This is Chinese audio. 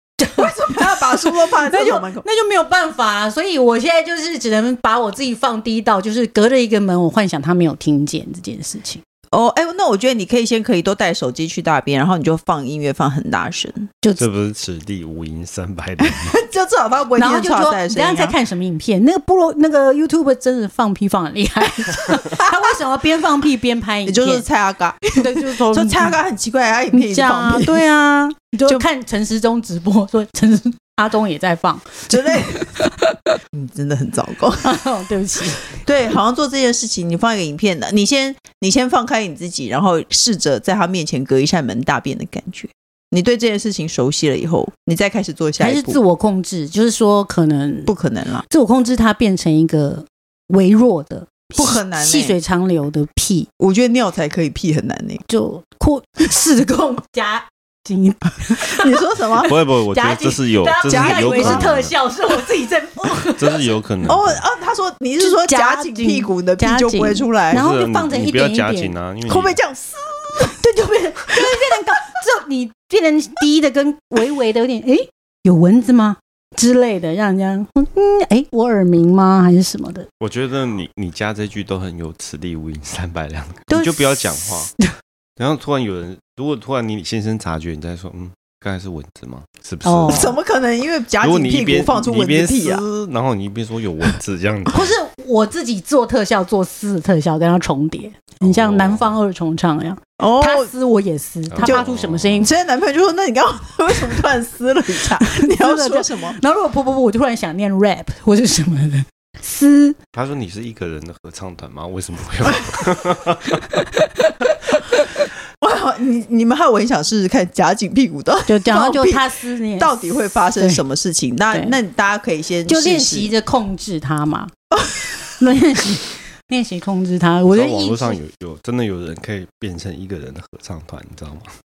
为什么要把书包放在那厕就所门口？那就没有办法、啊。所以我现在就是只能把我自己放低到，就是隔着一个门，我幻想他没有听见这件事情， 哦，哎，那我觉得你可以先可以都带手机去大便，然后你就放音乐放很大声，就这不是此地无银三百 两。 就至少他不会听然后到就说吵在的你声等一音下啊。在看什么影片？那个部落那个 YouTube 真的放屁放很 厉害，他为什么边放屁边拍影也片？就是蔡阿嘎，对，就是说说蔡阿嘎很奇怪， 他影片一嗯你直这样啊放，屁，对 啊，你就就看陈时中直播，说陈时阿中也在 放， 之类的。 嗯，真的很糟糕。 哦对不起，对，好像做这件事情，你放一个影片的，你先你先放开你自己，然后试着在他面前隔一扇门大便的感觉。你对这件事情熟悉了以后，你再开始做下 还一是步，自我控制，就是说可能不可能啦，自我控制它变成一个微弱的，不很难、欸。细水，长流的屁，我觉得尿才可以屁很难呢、就扩 失控加紧，你说什 么？不会不会，我觉夹得紧这是有，这大家不是要以有为可是能特的，效，是我自己在放，这是有可能的。哦哦，他说你是说就夹夹紧紧屁股，你的屁夹就不会紧出来，然后不是啊就放成你一你不要点一夹点紧啊，因为会不会你这样？ 对，就变就是变成高， 就你变成低的跟微微的有点，诶，有蚊子吗？之类的，让人家嗯，诶，我耳鸣吗？还是什么的？我觉得你你加这句都很有“此地无银三百两”，对你就不要讲话。然后突然有人，如果突然你先生察觉，你再说，嗯，刚才是蚊子吗？是不是？哦怎么可能？因为夹如果紧你一屁边股放出蚊你一边子屁啊！撕，然后你一边说有蚊子这 样子，或是我自己做特效，做撕的特效跟它重叠，很像南方二重唱一样，哦，他撕我也撕，他就发出什么声音你，现在男朋友就说：“那你刚刚 为什么突然撕了一 下？你要说什么然后如果噗噗噗，我就突然想念 rap 或是什么的，撕他说你是一个人的合唱团吗？为什么会有？？” 哇，你你们还有我很想试试看夹紧屁股到底就这样，然后放就屁他撕你，到底会发生什么事情。那对那大家可以先就试试练习。着控制它嘛， 练习练习控制它。我我觉在得网意络上志，有有真的有人可以变成一个人的合唱团，你知道吗？